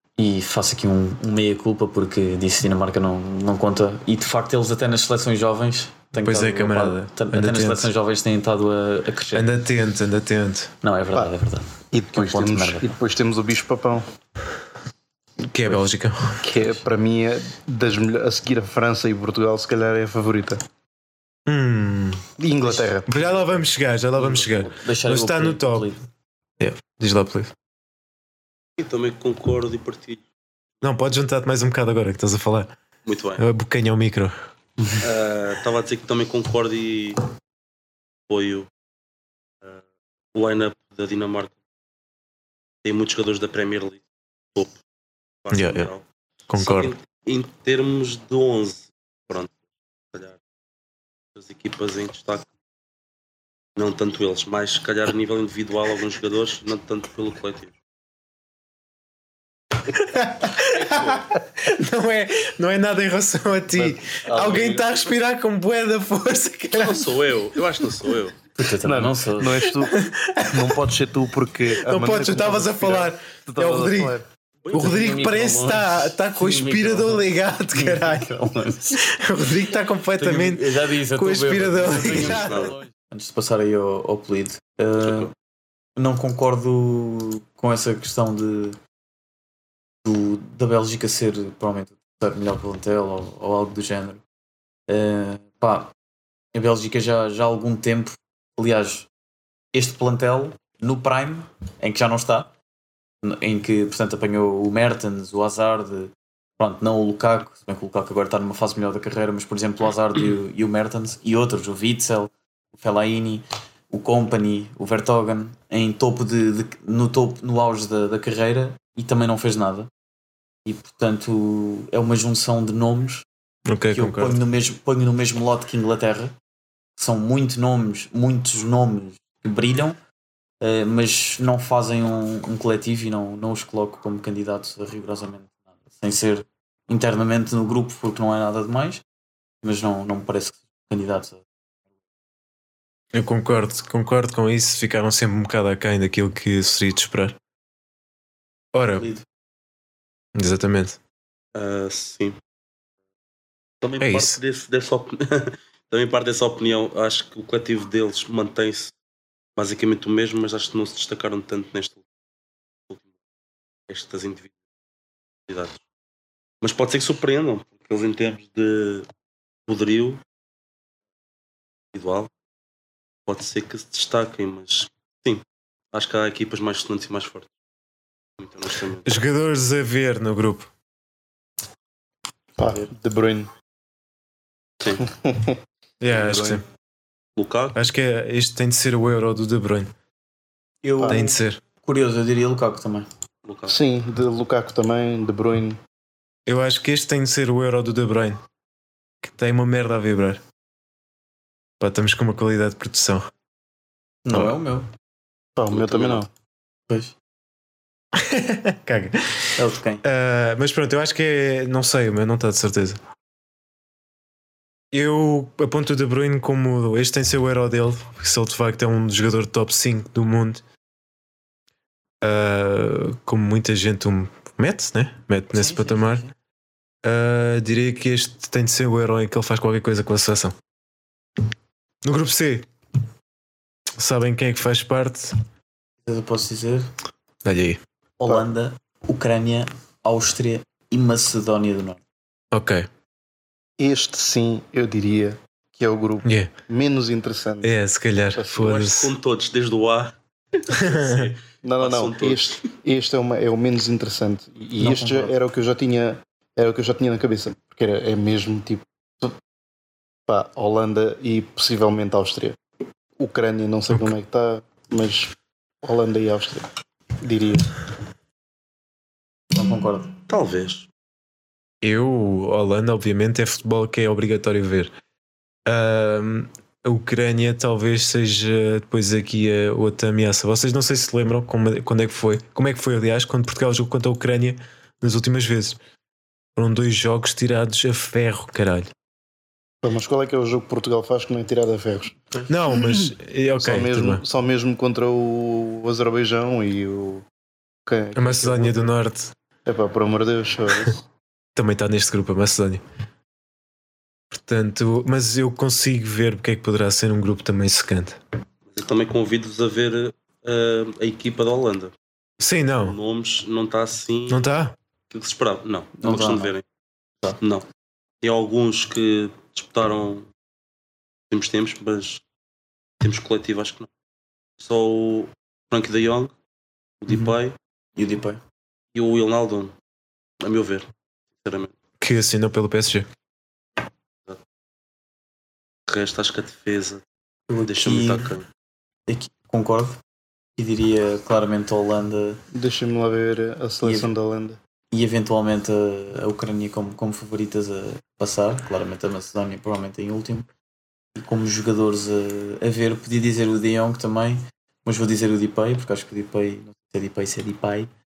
E faço aqui um, um meia-culpa porque disse Dinamarca não, não conta. E de facto, eles até nas seleções jovens. têm Pois estado- é, camarada. Até Anda nas atento. seleções jovens têm estado a, a crescer. Anda atento, anda atento. Não, é verdade, Pá. é verdade. E depois, Um ponto de temos, merda. e depois temos o Bicho Papão, Que é a Bélgica. que é para mim é das melho- a seguir a França e Portugal, se calhar é a favorita. Hum. E Inglaterra. Já lá vamos chegar, já lá vamos chegar. Deixar Mas eu está no apelido, top. apelido. Diz lá, Polido. E também concordo e partilho. Não, podes juntar-te mais um bocado agora que estás a falar. Muito bem. A bocanha ao micro. Ah, Estava a dizer que também concordo e apoio ah, o line-up da Dinamarca. Tem muitos jogadores da Premier League. Top. Basta Yeah, yeah. geral. Concordo. Só que Em, em termos de 11, pronto, se calhar as equipas em destaque, não tanto eles, mas se calhar a nível individual, alguns jogadores, não tanto pelo coletivo. Não é, não é nada em relação a ti. Ah, Alguém não. está a respirar com bué da força, caralho. Não sou eu, eu acho que não sou eu. Puta, eu também não, sou. Não és tu. Não podes ser tu porque. a Não maneira podes, tu como estavas a estás respirar, falar. tu É estavas o a Rodrigo. falar. O Rodrigo Microfones. parece que está tá com o Sim, aspirador microfones. ligado, caralho. O Rodrigo está completamente Eu já disse, eu com o estou bêbado. aspirador Eu tenho- ligado. antes de passar aí ao, ao Plead, uh, não concordo com essa questão de do- da Bélgica ser provavelmente o terceiro melhor plantel ou, ou algo do género. Uh, pá, a Bélgica já, já há algum tempo, aliás, este plantel no Prime, em que já não está, n- em que portanto apanhou o Mertens, o Hazard, pronto, não o Lukaku, se bem que o Lukaku agora está numa fase melhor da carreira, mas por exemplo o Hazard e o, e o Mertens e outros, o Witzel, o Fellaini, o Company, o Vertogen, em topo de, de- no topo, no auge da, da carreira e também não fez nada. E portanto é uma junção de nomes Ok, que eu ponho concordo. no, mesmo, ponho no mesmo lote que Inglaterra. São muito nomes, muitos nomes que brilham, eh, mas não fazem um, um coletivo e não, não os coloco como candidatos a rigorosamente nada. Sem ser internamente no grupo, porque não é nada demais, mas não, não me parece que sejam candidatos a. Eu concordo, concordo com isso. Ficaram sempre um bocado aquém daquilo que seria de esperar. Ora, exatamente. Ah, sim. Também É parte isso. desse- dessa opinião. Também parte dessa opinião. Acho que o coletivo deles mantém-se basicamente o mesmo, mas acho que não se destacaram tanto neste último. Estas individualidades. Mas pode ser que surpreendam, porque eles em termos de poderio individual, pode ser que se destaquem, mas sim, acho que há equipas mais sonantes e mais fortes. Muito honestamente. Jogadores a ver no grupo. Pá, De Bruyne. Yeah, De acho que Bruyne. sim. Lukaku, Acho que é- este tem de ser o euro do De Bruyne. Eu, Pá. Tem de ser. curioso, eu diria Lukaku também. Lukaku. Sim, de Lukaku também, De Bruyne. Eu acho que este tem de ser o euro do De Bruyne. Que tem uma merda a vibrar. Pá, estamos com uma qualidade de produção. Não Não. é o meu. Pá, o meu também não. Pois. Caga. É o de quem? Ah, mas pronto, eu acho que é. Não sei, mas não está de certeza. Eu aponto o De Bruyne como. Este tem de ser o euro dele. porque Se ele de facto é um jogador top 5 do mundo. ah, como muita gente o mete, né? Mete nesse Sim, sim, patamar. sim, sim. Uh, diria que este tem de ser o herói que ele faz qualquer coisa com a seleção. No grupo C, sabem quem é que faz parte? Eu posso dizer Olha aí. Holanda, Ucrânia, Áustria e Macedónia do Norte. Ok. Este sim, eu diria que é o grupo Yeah. menos interessante. É, se calhar. Eu acho Eu acho que Foda-se. com todos, desde o A. Sim. Não, não, São não. todos. Este, este é, uma- é o menos interessante. E Não este concordo. era o que eu já tinha, era o que eu já tinha na cabeça, porque era é mesmo tipo pá, Holanda e possivelmente Áustria. Ucrânia, não sei Ok. como é que está, mas Holanda e Áustria, diria. Não concordo. Talvez. Eu, Holanda, obviamente, é futebol que é obrigatório ver. Ahm, a Ucrânia talvez seja depois aqui a outra ameaça. Vocês não sei se se lembram como- quando é que foi. Como é que foi, aliás, quando Portugal jogou contra a Ucrânia nas últimas vezes. Foram dois jogos tirados a ferro, caralho. Pá, Mas qual é que é o jogo que Portugal faz que não é tirado a ferros? Não, mas. é, Ok, só, tudo bem. mesmo, só mesmo contra o Azerbaijão e o. quem- A Macedónia do Norte Epá, por amor de Deus, só isso. também está neste grupo, a Macedónia. Portanto, mas eu consigo ver porque é que poderá ser um grupo também secante. Mas eu também convido-vos a ver eh, a equipa da Holanda. Sim, O não. Nomes não está assim Não está? o que se esperava. Não, não, Não tá, gostam de não. verem. Tá. Não. Tem alguns que disputaram nos últimos tempos, mas temos coletivo, acho que não. Só o Frank de Jong, o Uhum. Depay E o Dipay? e o Wijnaldum, a meu ver, sinceramente. Que assinou pelo PSG. De resto, acho que a defesa Eu deixa muito a cara. Concordo. E diria claramente a Holanda Deixa-me lá ver a seleção da Holanda. e eventualmente a, a Ucrânia como, como favoritas a passar. Claramente a Macedónia, provavelmente em último. E como jogadores a, a ver, podia dizer o De Jong também, mas vou dizer o Dipay, porque acho que o Dipay, não sei se é Dipay, se é Dipay.